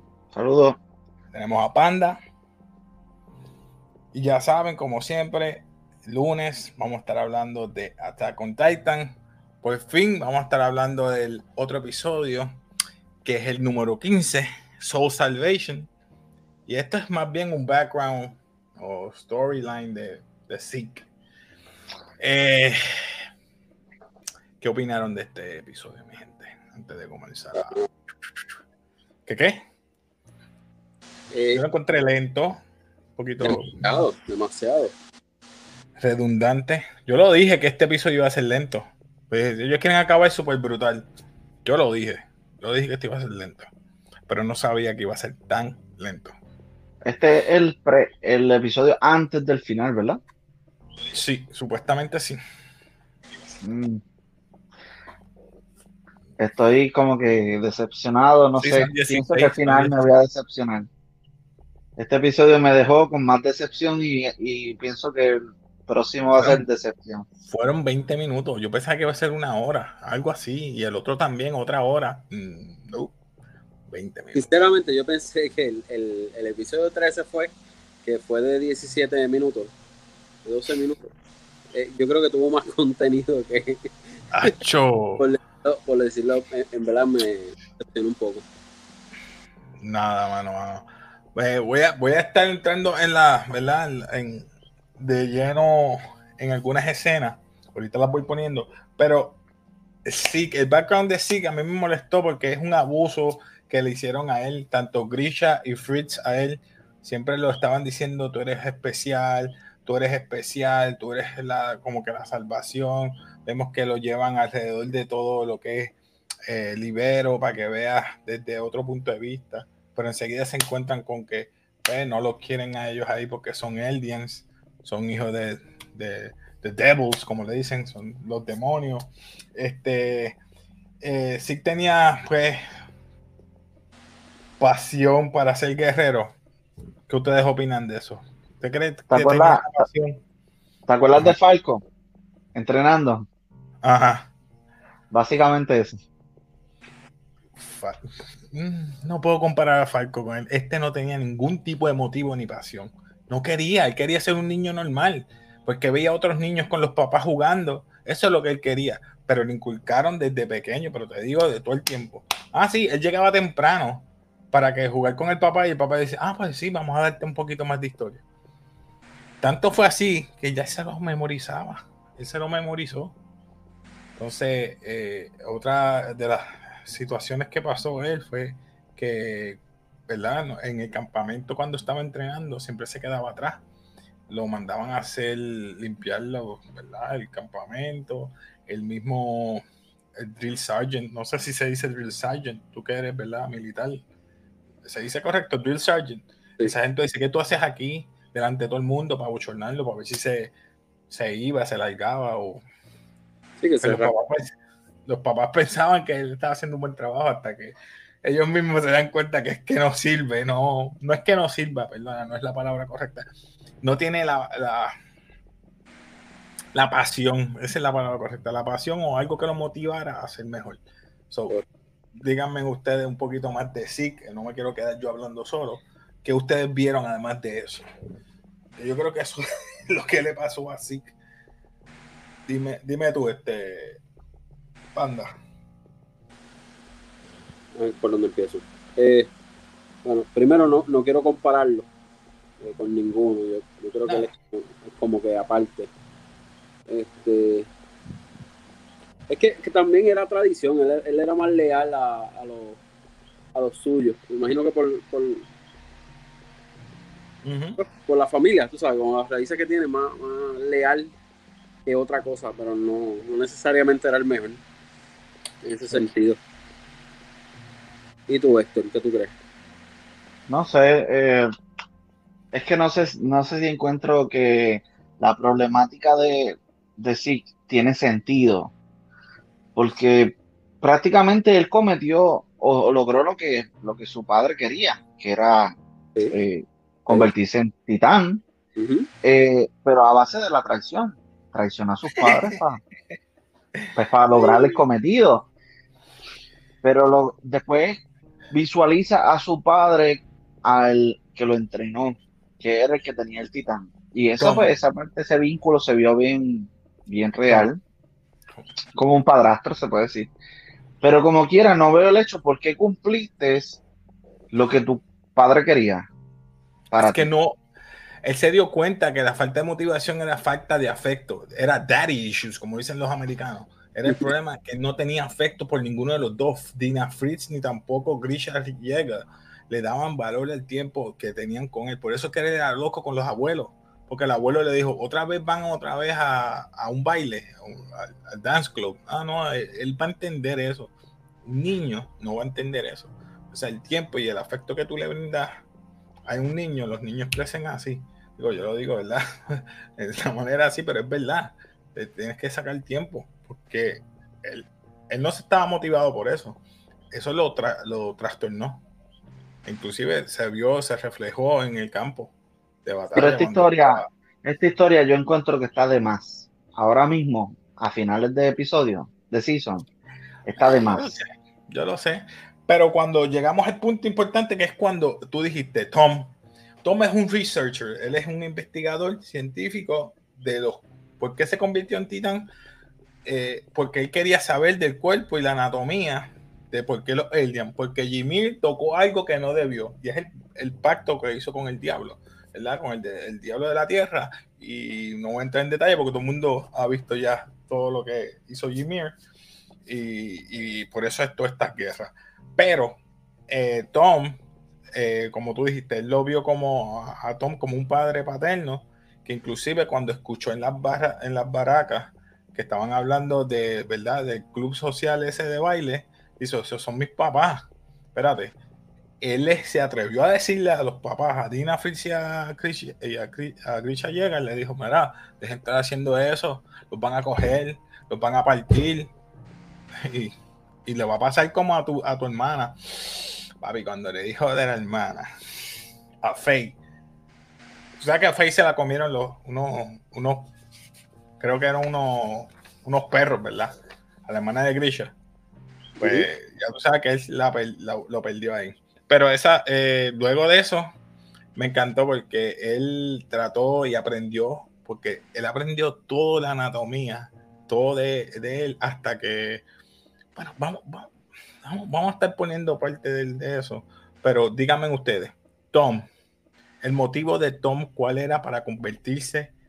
Saludos. tenemos a Panda, y ya saben, como siempre, lunes vamos a estar hablando de Attack on Titan, por fin vamos a estar hablando del otro episodio, que es el número 15, Soul Salvation, y esto es más bien un background o storyline de, de Zeke. Eh, ¿Qué opinaron de este episodio, mi gente? Antes de comenzar. a- ¿Qué qué? Eh, Yo lo encontré lento, un poquito demasiado, demasiado. Redundante. Yo lo dije que este episodio iba a ser lento. Pues ellos quieren acabar súper brutal. Yo lo dije. Yo dije que este iba a ser lento. Pero no sabía que iba a ser tan lento. Este es el, pre- el episodio antes del final, ¿verdad? Sí, supuestamente sí. Mm. Estoy como que decepcionado, no Sí, sé. son 16 Pienso que al final me voy a decepcionar. Este episodio me dejó con más decepción y, y pienso que próximo va a ser decepción. Fueron 20 minutos. Yo pensaba que iba a ser una hora, algo así. Y el otro también, otra hora. Mm, no. 20 minutos. Sinceramente, yo pensé que el, el, el episodio 13 fue, que fue de 17 minutos, de 12 minutos. Eh, yo creo que tuvo más contenido que, ¡Acho! por decirlo, en, en verdad me decepcionó un poco. Nada, mano, mano. Eh, voy, a, voy a estar entrando en la, ¿verdad? En, en- de lleno en algunas escenas. Ahorita las voy poniendo. Pero sí, el background de Zeke a mí me molestó porque es un abuso que le hicieron a él, tanto Grisha y Fritz a él. Siempre lo estaban diciendo, tú eres especial, tú eres especial, tú eres la, como que la salvación. Vemos que lo llevan alrededor de todo lo que es eh, Libero para que veas desde otro punto de vista, pero enseguida se encuentran con que pues, no los quieren a ellos ahí porque son Eldians, son hijos de, de, de Devils, como le dicen, son los demonios. Este, eh, sí tenía pues pasión para ser guerrero. ¿Qué ustedes opinan de eso? ¿Usted cree que tenía acuerdas? pasión? ¿Te acuerdas Ajá. de Falco? Entrenando. Ajá. Básicamente eso. Mm, No puedo comparar a Falco con él. Este no tenía ningún tipo de motivo ni pasión. No quería, él quería ser un niño normal, porque veía a otros niños con los papás jugando. Eso es lo que él quería, pero le inculcaron desde pequeño, pero te digo de todo el tiempo. Ah, sí, él llegaba temprano para que jugar con el papá y el papá dice, ah, pues sí, vamos a darte un poquito más de historia. Tanto fue así que ya se lo memorizaba. Él se lo memorizó. Entonces, eh, otra de las situaciones que pasó él fue que, ¿verdad? En el campamento cuando estaba entrenando siempre se quedaba atrás. Lo mandaban a hacer, limpiarlo, ¿verdad? El campamento, el mismo el drill sergeant, no sé si se dice drill sergeant, tú que eres, ¿verdad? Militar. Se dice correcto, drill sergeant. Sí. Esa gente dice, ¿qué tú haces aquí delante de todo el mundo para bochornarlo, para ver si se, se iba, se largaba o Sí, que se pero los papás, pens- los papás pensaban que él estaba haciendo un buen trabajo hasta que ellos mismos se dan cuenta que es que no sirve, no, no es que no sirva, perdona, no es la palabra correcta. No tiene la, la, la pasión, esa es la palabra correcta, la pasión o algo que lo motivara a ser mejor. So, díganme ustedes un poquito más de que no me quiero quedar yo hablando solo, que ustedes vieron además de eso. Yo creo que eso es lo que le pasó a Zeke. Dime, dime tú, este Panda. A ver, ¿Por dónde empiezo? Eh, bueno, primero no, no quiero compararlo eh, con ninguno. Yo, yo creo que él es, como- que aparte. Este, es que, que también era tradición. Él, él era más leal a, a los a los suyos. Me imagino que por, por, por la familia, tú sabes, con las raíces que tiene, más, más leal que otra cosa, pero no, no necesariamente era el mejor en ese sentido. ¿Y tú, Héctor, qué tú crees? No sé, eh, es que no sé, no sé si encuentro que la problemática de, de tiene sentido, porque prácticamente él cometió o, logró lo que, lo que su padre quería, que era eh, convertirse en titán, eh, pero a base de la traición. Traicionó a sus padres para, pues, para lograr el cometido. Pero lo, después visualiza a su padre al que lo entrenó, que era el que tenía el titán. Y eso, pues, esa parte, ese vínculo se vio bien, bien real. Como un padrastro, se puede decir. Pero como quiera, no veo el hecho por qué cumpliste lo que tu padre quería. Para es que no, él se dio cuenta que la falta de motivación era falta de afecto, era daddy issues, como dicen los americanos. Era el problema que no tenía afecto por ninguno de los dos, Dina Fritz ni tampoco Grisha Jäger. Le daban valor al tiempo que tenían con él. Por eso que él era loco con los abuelos, porque el abuelo le dijo, otra vez van otra vez a, un baile, al dance club. Ah, no, él va a entender eso. Un niño no va a entender eso. O sea, el tiempo y el afecto que tú le brindas a un niño, los niños crecen así. Digo, yo lo digo, ¿verdad? de esa manera así, pero es verdad. Tienes que sacar tiempo porque él, él no se estaba motivado por eso. Eso lo, lo trastornó. Inclusive se vio, se reflejó en el campo de batalla. Pero esta historia, esta historia yo encuentro que está de más. Ahora mismo, a finales de episodio, de season, está de más. Yo lo sé. Pero cuando llegamos al punto importante que es cuando tú dijiste, Tom, Tom es un researcher, él es un investigador científico de los por qué se convirtió en titán eh, porque él quería saber del cuerpo y la anatomía de por qué los Eldian, porque Jimmy tocó algo que no debió, y es el, pacto que hizo con el diablo, ¿verdad? Con el, diablo de la tierra, y no voy a entrar en detalle porque todo el mundo ha visto ya todo lo que hizo Jimmy, y, por eso es toda esta guerra. Pero eh, Tom, eh, como tú dijiste, él lo vio como a Tom como un padre paterno, que inclusive cuando escuchó en las, barra, en las barracas que estaban hablando de, ¿verdad? Del club social ese de baile, dice, esos son mis papás. Espérate. Él se atrevió a decirle a los papás, a Dina Fritz y a, Grisha Llega, le dijo, mira, dejen estar haciendo eso, los van a coger, los van a partir. Y, y le va a pasar como a tu, a tu hermana. Papi, cuando le dijo de la hermana, a Faye, o sea que a Faye se la comieron los, unos, unos creo que eran unos, unos perros, ¿verdad? A la hermana de Grisha. Pues ya tú sabes que él lo perdió ahí. Pero esa, eh, luego de eso, me encantó porque él trató y aprendió, porque él aprendió toda la anatomía, todo de, él, hasta que, bueno, vamos, vamos, vamos, a estar poniendo parte de, de eso. Pero díganme ustedes, Tom, el motivo de Tom, ¿cuál era para convertirse